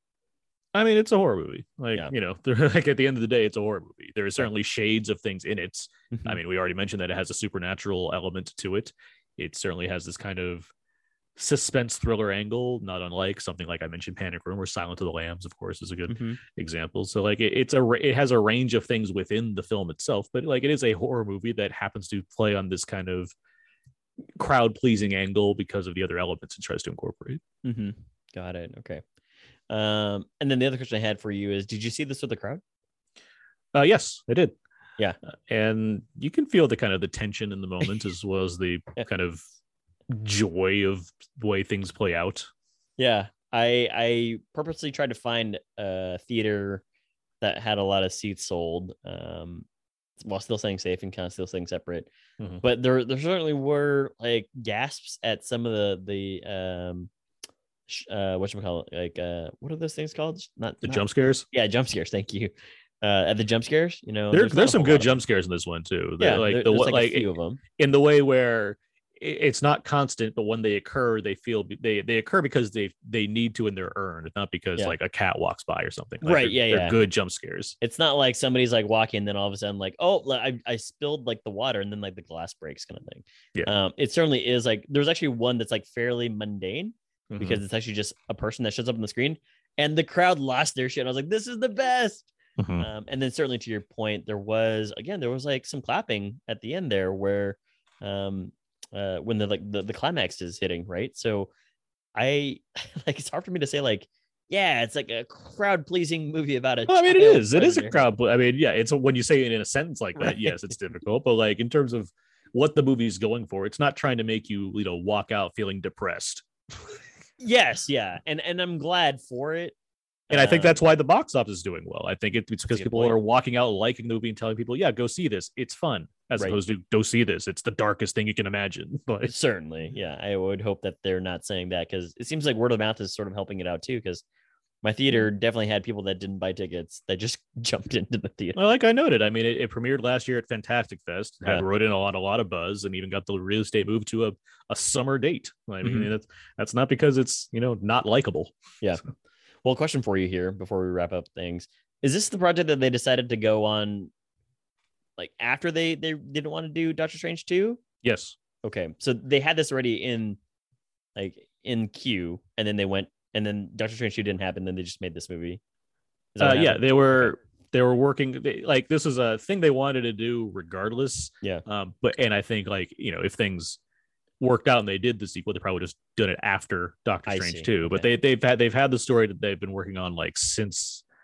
i mean it's a horror movie like Yeah. you know like at the end of the day it's a horror movie there are certainly shades of things in it Mm-hmm. I mean, we already mentioned that it has a supernatural element to it. It certainly has this kind of suspense thriller angle, not unlike something like I mentioned, Panic Room or Silent of the Lambs, of course, is a good Mhm. example. So, like, it, it's a ra- it has a range of things within the film itself, but like, it is a horror movie that happens to play on this kind of crowd pleasing angle because of the other elements it tries to incorporate. Mm-hmm. Got it. Okay. Um, and then the other question I had for you is, did you see this with the crowd? Uh, yes, I did. Yeah. Uh, and you can feel the kind of the tension in the moment as well as the kind of joy of the way things play out. Yeah, I I purposely tried to find a theater that had a lot of seats sold, um, while still staying safe and kind of still staying separate. Mhm. But there there certainly were like gasps at some of the the um, sh- uh, what call it? Like uh, what are those things called? Not The not- jump scares. Yeah, jump scares. Thank you. Uh, at the jump scares, you know, There, there's, not a some whole good lot of- jump scares in this one too. The- Yeah, like there- the there's, one, like like a few of them. in the way where i- it's not constant, but when they occur, they feel they they occur because they they need to and they're earned, not because Yeah. like a cat walks by or something. Right, They're, yeah, They're yeah. good jump scares. It's not like somebody's like walking, and then all of a sudden, like, oh, li- I, I spilled like the water, and then like the glass breaks, kind of thing. Yeah. Um, it certainly is like there's actually one that's like fairly mundane Mhm. because it's actually just a person that shows up on the screen, and the crowd lost their shit. I was like, this is the best. Mhm. Um, and then certainly to your point, there was again there was like some clapping at the end there where um uh when the like the, the climax is hitting, right? So I like it's hard for me to say like yeah, it's like a crowd pleasing movie about a Well, I mean, it child is. It is a predator. crowd. pl- I mean, yeah, it's a, when you say it in a sentence like that, Right. yes, it's difficult. But like in terms of what the movie's going for, it's not trying to make you, you know, walk out feeling depressed. Yes, yeah. And and I'm glad for it. And I think Um, that's why the box office is doing well. I think it- it's because a good people point. are walking out liking the movie and telling people, "Yeah, go see this. It's fun." As Right. opposed to "Go see this. It's the darkest thing you can imagine." But uh, certainly yeah i would hope that they're not saying that because it seems like word of mouth is sort of helping it out too because my theater Mm. definitely had people that didn't buy tickets that just jumped into the theater well, like I noted, I mean, it, it premiered last year at Fantastic Fest, had Yeah. wrote in a lot, a lot of buzz, and even got the real estate moved to a, a summer date. I mean, Mhm. that's that's not because it's you know not likable. well question for you here before we wrap up things is this the project that they decided to go on like after they they didn't want to do doctor strange 2 Yes, okay so they had this already in like in queue and then they went and then doctor strange 2 didn't happen then they just made this movie Is that uh, what yeah, happened? they were they were working they, like this is a thing they wanted to do regardless. Yeah. um, but and I think like you know if things worked out and they did the sequel, they probably just done it after Doctor I Strange see. too. But Okay. they they've had they've had the story that they've been working on like since,